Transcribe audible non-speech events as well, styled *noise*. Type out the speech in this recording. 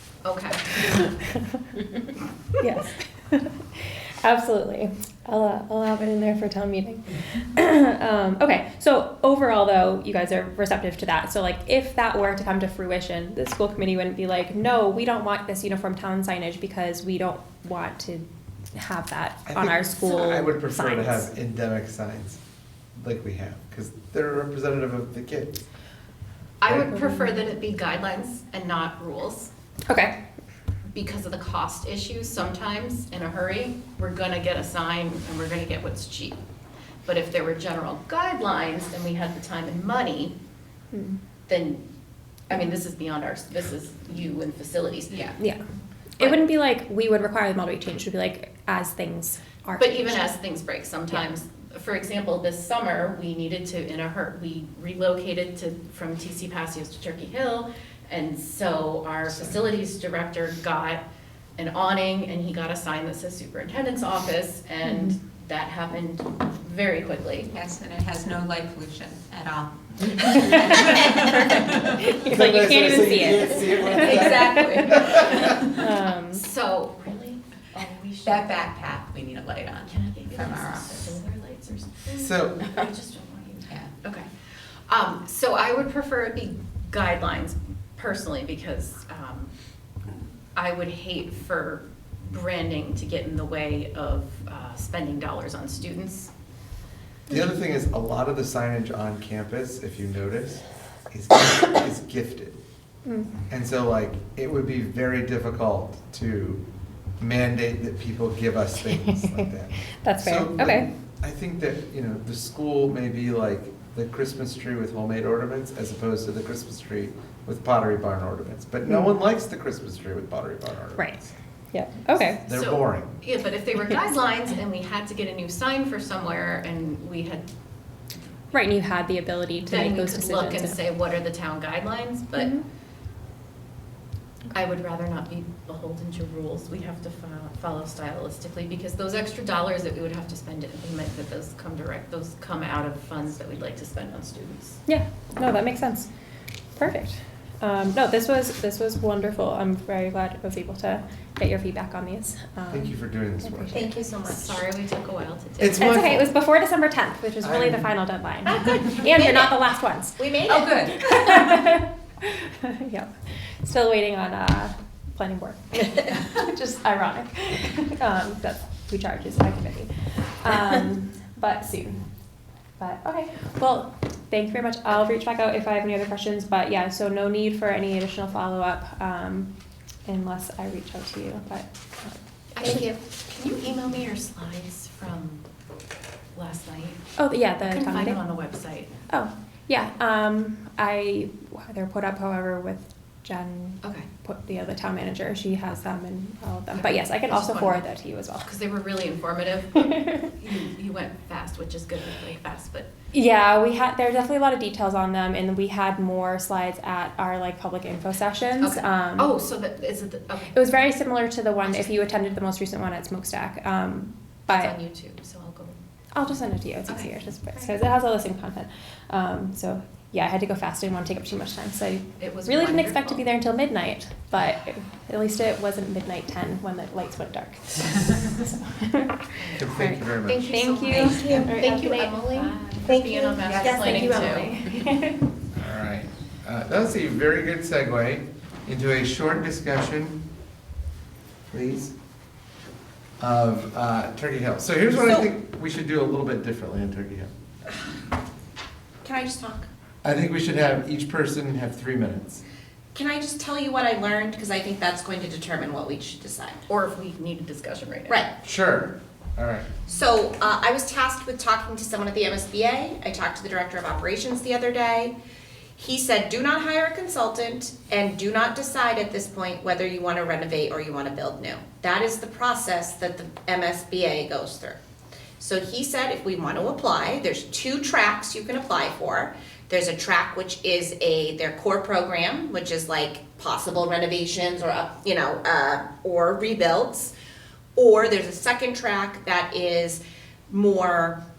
okay. *laughs* Yes, absolutely. I'll, uh, I'll have it in there for town meeting. *clears throat* Um, okay, so overall though, you guys are receptive to that. So like if that were to come to fruition, the school committee wouldn't be like, no, we don't want this uniform town signage because we don't want to have that I on think our school I would prefer to signs." have endemic signs like we have, because they're representative of the kids. I would prefer that it be guidelines and not rules, Okay, because of the cost issue, sometimes in a hurry, we're gonna get a sign and we're gonna get what's cheap. But if there were general guidelines and we had the time and money, Hmm. then, I mean, this is beyond our, this is you and facilities, yeah. yeah. It But- wouldn't be like we would require the model to be changed. It would be like as things are. But even changed. as things break, sometimes, for example, this summer, we needed to, in a hurt, we relocated to, from TC Passios to Turkey Hill. And so our facilities director got an awning and he got a sign that says superintendent's office and that happened very quickly. Yes, and it has no light pollution at all. It's like you can't even see *laughs* it. *laughs* Um, So, really? Oh, we should. That back path, we need a light on. Can I get you From our some office. solar lights or something? So- I just don't want you. Yeah. Okay. Um, so I would prefer it be guidelines personally because, um, I would hate for branding to get in the way of, uh, spending dollars on students. The other thing is, a lot of the signage on campus, if you notice, is, is gifted. mm. And so like, it would be very difficult to mandate that people give us things like that. That's fair. So, like, Okay. I think that, you know, the school may be like the Christmas tree with homemade ornaments as opposed to the Christmas tree with pottery barn ornaments. But no one likes the Christmas tree with pottery barn ornaments. Hmm. Right. Yep. Okay. They're So- boring. Yeah, but *laughs* if they were guidelines and we had to get a new sign for somewhere and we had, Right, and you had the ability to then make we those could decisions. look and say, what are the town guidelines? But Mhm. I would rather not be beholden to rules. We have to fo- follow stylistically because those extra dollars that we would have to spend to implement that those come direct, those come out of funds that we'd like to spend on students. Yeah, no, that makes sense. Perfect. Um, no, this was this was wonderful. I'm very glad I was able to get your feedback on these. Um, Thank you for doing this work. Thank you so much. Sorry we took a while to do. It's It's wonderful. okay. It was before December 10th, which was really the I'm- Oh, final *laughs* deadline. Ah, good. and you're not the last ones. *laughs* We made Oh, good. *laughs* yep. Still waiting on uh, planning board. *laughs* Just ironic. Um, that's who charges my committee. Um, but soon. But okay. Well, thank you very much. I'll reach back out if I have any other questions. But yeah, so no need for any additional follow up um, unless I reach out to you. But um, Actually, can you email me your slides from last night? oh yeah, the I couldn't town find meeting. them on the website. Oh yeah. Um, I they're put up, however, with Jen Okay. put the other town manager, she has them and all of them. But yes, I can also forward that to you as well. *laughs* Because they were really informative. but You, you went fast, which is good, really fast, but Yeah, we had, there are definitely a lot of details on them and we had more slides at our like public info sessions. Okay. Um, Oh, so that, is it, the- okay. It was very similar to the one, if you attended the most recent one at Smokestack. Um, It's but on YouTube, so I'll go. I'll just send it to you, it's Okay. easier, just because Alright. it has all the same content. Um, so yeah, I had to go fast, I didn't want to take up too much time, so I It was really didn't expect to be wonderful. there until midnight, but at least it wasn't midnight ten when the lights went dark. *laughs* *laughs* So. Kim, Thank you very much. Thank you so Thank you. Thank you. much. All right, Thank you, have a good Emily, night. for being on master planning too. *laughs* All right, Uh, that was a very good segue into a short discussion, please, of uh, Turkey Hill. So here's what I So- think we should do a little bit differently in Turkey Hill. Can I just talk? I think we should have each person have three minutes. Can I just tell you what I learned? Because I think that's going to determine what we should decide. Or if we need a discussion right now. Right. Sure, all right. So uh, I was tasked with talking to someone at the MSBA. I talked to the director of operations the other day. He said, do not hire a consultant and do not decide at this point whether you want to renovate or you want to build new. That is the process that the MSBA goes through. So he said, if we want to apply, there's two tracks you can apply for. There's a track which is a, their core program, which is like possible renovations or, up- you know, uh, or rebuilds. Or there's a second track that is more